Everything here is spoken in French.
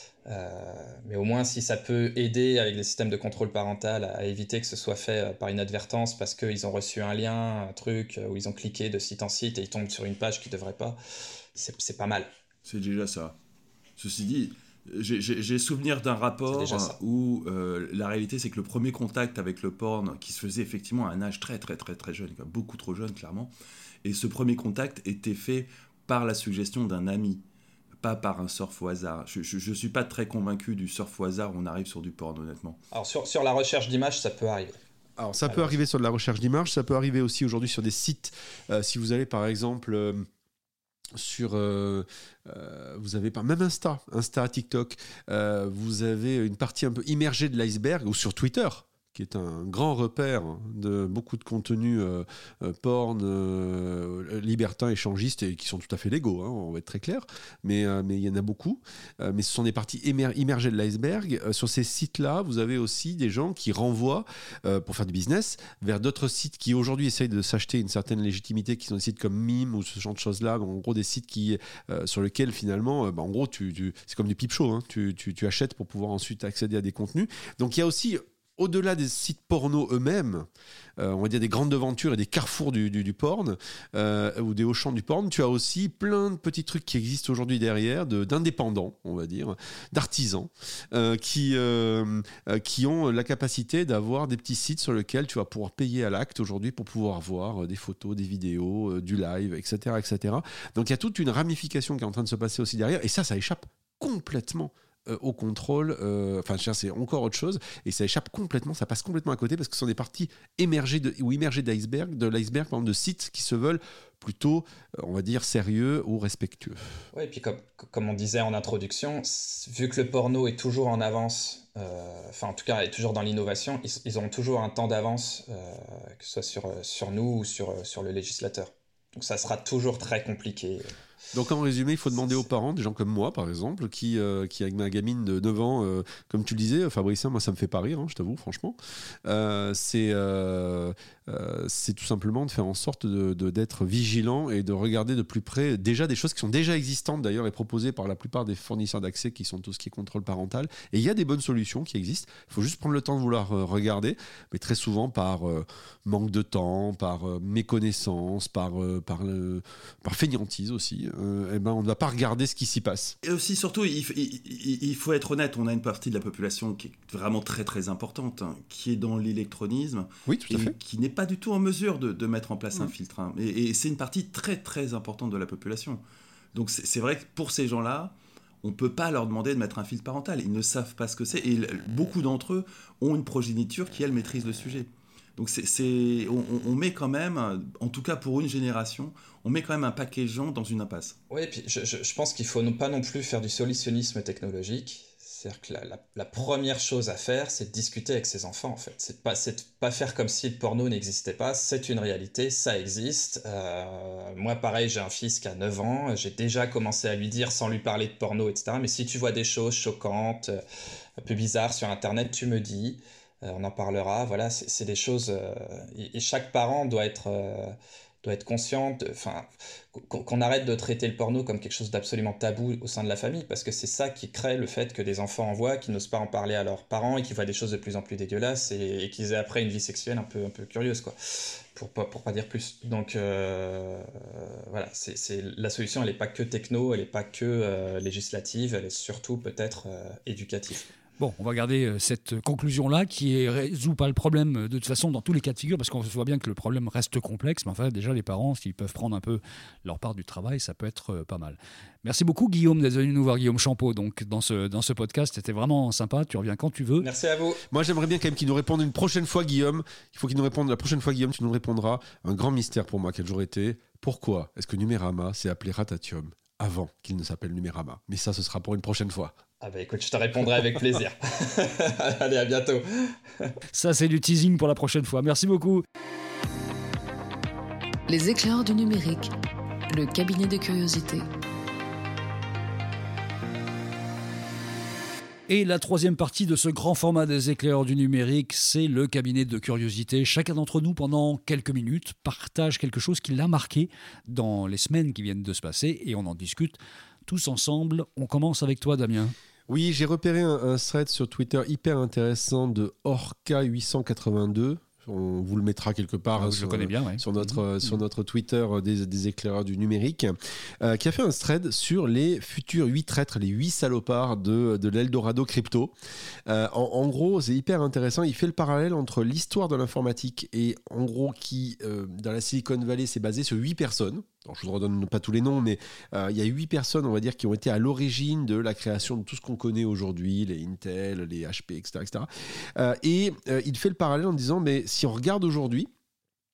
Euh, mais au moins, si ça peut aider avec les systèmes de contrôle parental à, éviter que ce soit fait euh, par inadvertance parce qu'ils ont reçu un lien, un truc, euh, où ils ont cliqué de site en site et ils tombent sur une page qu'ils ne devraient pas, c'est pas mal. C'est déjà ça. Ceci dit, j'ai souvenir d'un rapport où la réalité c'est que le premier contact avec le porn qui se faisait effectivement à un âge très très très très jeune, beaucoup trop jeune clairement, et ce premier contact était fait par la suggestion d'un ami pas par un surf au hasard. Je ne suis pas très convaincu du surf au hasard où on arrive sur du porn, honnêtement. Alors, sur, sur la recherche d'images, ça peut arriver. Alors, ça peut arriver sur de la recherche d'images, ça peut arriver aussi aujourd'hui sur des sites. Euh, si vous allez, par exemple, euh, sur euh, vous avez pas même Insta Insta TikTok vous avez une partie un peu immergée de l'iceberg ou sur Twitter qui est un grand repère de beaucoup de contenus euh, euh, porn, euh, libertins, échangistes, et qui sont tout à fait légaux, hein, on va être très clair, mais, mais il y en a beaucoup. mais ce sont des parties immergées de l'iceberg. sur ces sites-là, vous avez aussi des gens qui renvoient, pour faire du business, vers d'autres sites qui aujourd'hui essayent de s'acheter une certaine légitimité, qui sont des sites comme Mime ou ce genre de choses-là, en gros des sites qui, sur lesquels finalement, bah, en gros, c'est comme du pipe show, hein. tu, tu achètes pour pouvoir ensuite accéder à des contenus. Donc il y a aussi au-delà des sites porno eux-mêmes, euh, on va dire des grandes devantures et des carrefours du, du, porn, euh, ou des hauts-champs du porn, tu as aussi plein de petits trucs qui existent aujourd'hui derrière, d'indépendants, on va dire, d'artisans, euh, qui, qui ont la capacité d'avoir des petits sites sur lesquels tu vas pouvoir payer à l'acte aujourd'hui pour pouvoir voir des photos, des vidéos, du live, etc., etc. Donc il y a toute une ramification qui est en train de se passer aussi derrière, et ça, ça échappe complètement euh, au contrôle. Euh, enfin, c'est encore autre chose et ça échappe complètement, ça passe complètement à côté parce que ce sont des parties émergées ou immergées d'iceberg, de l'iceberg, par de sites qui se veulent plutôt, euh, on va dire, sérieux ou respectueux. Oui, et puis comme, comme on disait en introduction, vu que le porno est toujours en avance, enfin en tout cas est toujours dans l'innovation, ils, ils, ont toujours un temps d'avance, que ce soit sur, sur nous ou sur, sur le législateur. Donc ça sera toujours très compliqué. Donc en résumé, il faut demander aux parents, des gens comme moi par exemple, qui, euh, qui avec ma gamine de 9 ans, euh, comme tu le disais, Fabrice, moi ça me fait pas rire, hein, je t'avoue, franchement. Euh, c'est c'est tout simplement de faire en sorte d'être de, d'être vigilant et de regarder de plus près déjà des choses qui sont déjà existantes d'ailleurs et proposées par la plupart des fournisseurs d'accès qui sont tout ce qui est contrôle parental. Et il y a des bonnes solutions qui existent. Il faut juste prendre le temps de vouloir regarder, mais très souvent par manque de temps, par méconnaissance, par, par, par fainéantise aussi. Eh ben, on ne va pas regarder ce qui s'y passe. Et aussi, surtout, il, faut être honnête, on a une partie de la population qui est vraiment très très importante, hein, qui est dans l'électronisme, oui, tout à fait. qui n'est pas du tout en mesure de, mettre en place un filtre. Hein. Et, c'est une partie très très importante de la population. Donc c'est vrai que pour ces gens-là, on ne peut pas leur demander de mettre un filtre parental. Ils ne savent pas ce que c'est. Et beaucoup d'entre eux ont une progéniture qui, elle, maîtrise le sujet. Donc c'est, on, met quand même, en tout cas pour une génération, on met quand même un paquet de gens dans une impasse. Oui, et puis je, pense qu'il faut pas non plus faire du solutionnisme technologique. C'est-à-dire que la, première chose à faire, c'est de discuter avec ses enfants, en fait. C'est pas, pas faire comme si le porno n'existait pas. C'est une réalité, ça existe. Euh, moi, pareil, j'ai un fils qui a 9 ans. J'ai déjà commencé à lui dire, sans lui parler de porno, etc. Mais si tu vois des choses choquantes, un peu bizarres sur Internet, tu me dis. Euh, on en parlera. Voilà, c'est des choses. Euh, et, chaque parent doit être euh, doit être conscient, enfin, qu'on arrête de traiter le porno comme quelque chose d'absolument tabou au sein de la famille, parce que c'est ça qui crée le fait que des enfants en voient, qui n'osent pas en parler à leurs parents et qui voient des choses de plus en plus dégueulasses et, qu'ils aient après une vie sexuelle un peu, un peu curieuse, quoi, pour pas, pour pas dire plus. Donc voilà, c'est la solution, elle n'est pas que techno, elle n'est pas que législative, elle est surtout peut-être éducative. Bon, on va garder euh, cette conclusion-là qui ne résout pas le problème euh, de toute façon dans tous les cas de figure, parce qu'on voit bien que le problème reste complexe, mais enfin déjà les parents, s'ils peuvent prendre un peu leur part du travail, ça peut être euh, pas mal. Merci beaucoup Guillaume d'être venu nous voir, Guillaume Champeau, donc dans ce, dans ce podcast, c'était vraiment sympa, tu reviens quand tu veux. Merci à vous. Moi j'aimerais bien quand même qu'il nous réponde une prochaine fois Guillaume, il faut qu'il nous réponde la prochaine fois Guillaume, tu nous répondras, un grand mystère pour moi, quel jour était, pourquoi est-ce que Numérama s'est appelé Ratatium avant qu'il ne s'appelle Numérama? Mais ça ce sera pour une prochaine fois. Ah bah écoute, je te répondrai avec plaisir. Allez, à bientôt. Ça, c'est du teasing pour la prochaine fois. Merci beaucoup. Les éclairs du numérique, le cabinet de curiosité. Et la troisième partie de ce grand format des éclaireurs du numérique, c'est le cabinet de curiosité. Chacun d'entre nous, pendant quelques minutes, partage quelque chose qui l'a marqué dans les semaines qui viennent de se passer et on en discute tous ensemble. On commence avec toi, Damien. Oui, j'ai repéré un, thread sur Twitter hyper intéressant de Orca882 on vous le mettra quelque part ah, sur, connais bien, sur, notre, mhm. sur notre Twitter des, éclaireurs du numérique, euh, qui a fait un thread sur les futurs 8 traîtres, les 8 salopards de, de l'Eldorado crypto. Euh, en, gros, c'est hyper intéressant. Il fait le parallèle entre l'histoire de l'informatique et en gros qui, euh, dans la Silicon Valley, s'est basé sur 8 personnes je ne redonne pas tous les noms, mais euh, il y a huit personnes, on va dire, qui ont été à l'origine de la création de tout ce qu'on connaît aujourd'hui, les Intel, les HP, etc. etc. et euh, il fait le parallèle en disant, mais si on regarde aujourd'hui,